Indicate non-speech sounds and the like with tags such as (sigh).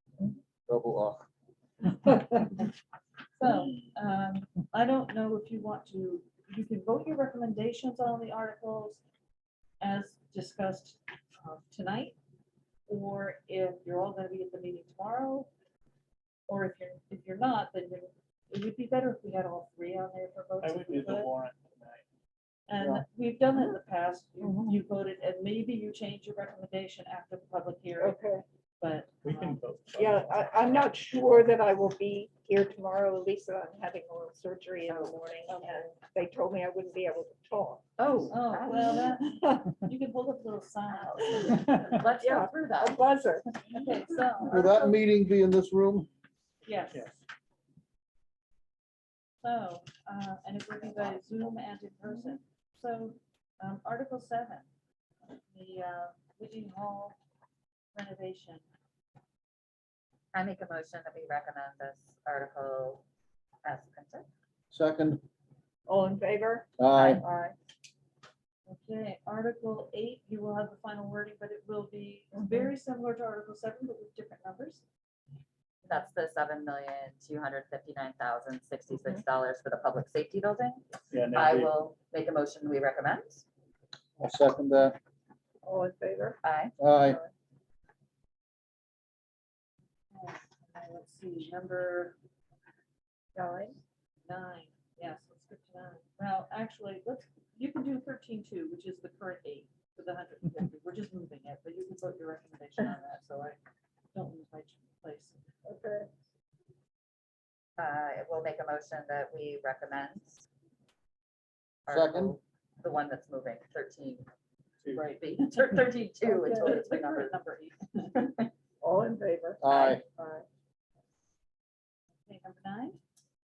Double off. So um, I don't know if you want to, you can vote your recommendations on the articles as discussed uh, tonight, or if you're all gonna be at the meeting tomorrow, or if you're, if you're not, then you- it would be better if we had all three on there for votes. I if would we do the could. warrant tonight. And Yeah. we've done it in the past. You- Mhm. You voted, and maybe you change your recommendation after the public hearing, Okay, but. We um, can vote. yeah, I, I'm not sure that I will be here tomorrow, Lisa, I'm having oral surgery in the morning, and they told me I wouldn't be able to talk. Oh. Oh, well, that- you can hold up a little sign. Let's go Yeah. through A that. buzzer. Okay, so. Will that Article- meeting be in this room? Yes. Yes. So, uh, and it will be by Zoom and in person. So, um, Article seven, the, uh, Whitney Hall renovation. I make a motion that we recommend this article as printed. Second, All in favor? aye, Aye. Okay, Article eight, you will have the final wording, but it will be very similar to Article seven, but with different numbers. That's the seven million, two hundred fifty-nine thousand, sixty-six dollars for the public safety building. Yeah, I no, will make a motion we recommend. I'll second that, All in favor? Aye. aye, And uh, Let's see, number Nine. Nine, yes, let's skip to nine. Well, actually, let's, you can do thirteen two, which is the current eight for the hundred and fifty. We're just moving it, but you can put your recommendation on that, so I don't lose my place. Okay. I will make a motion that we recommend. Second. article- The one that's moving, thirteen, Two. right, be- (laughs) thir- thirteen two is But what it's it's the the number. current number eight. All in favor? aye, Aye. Okay, number nine,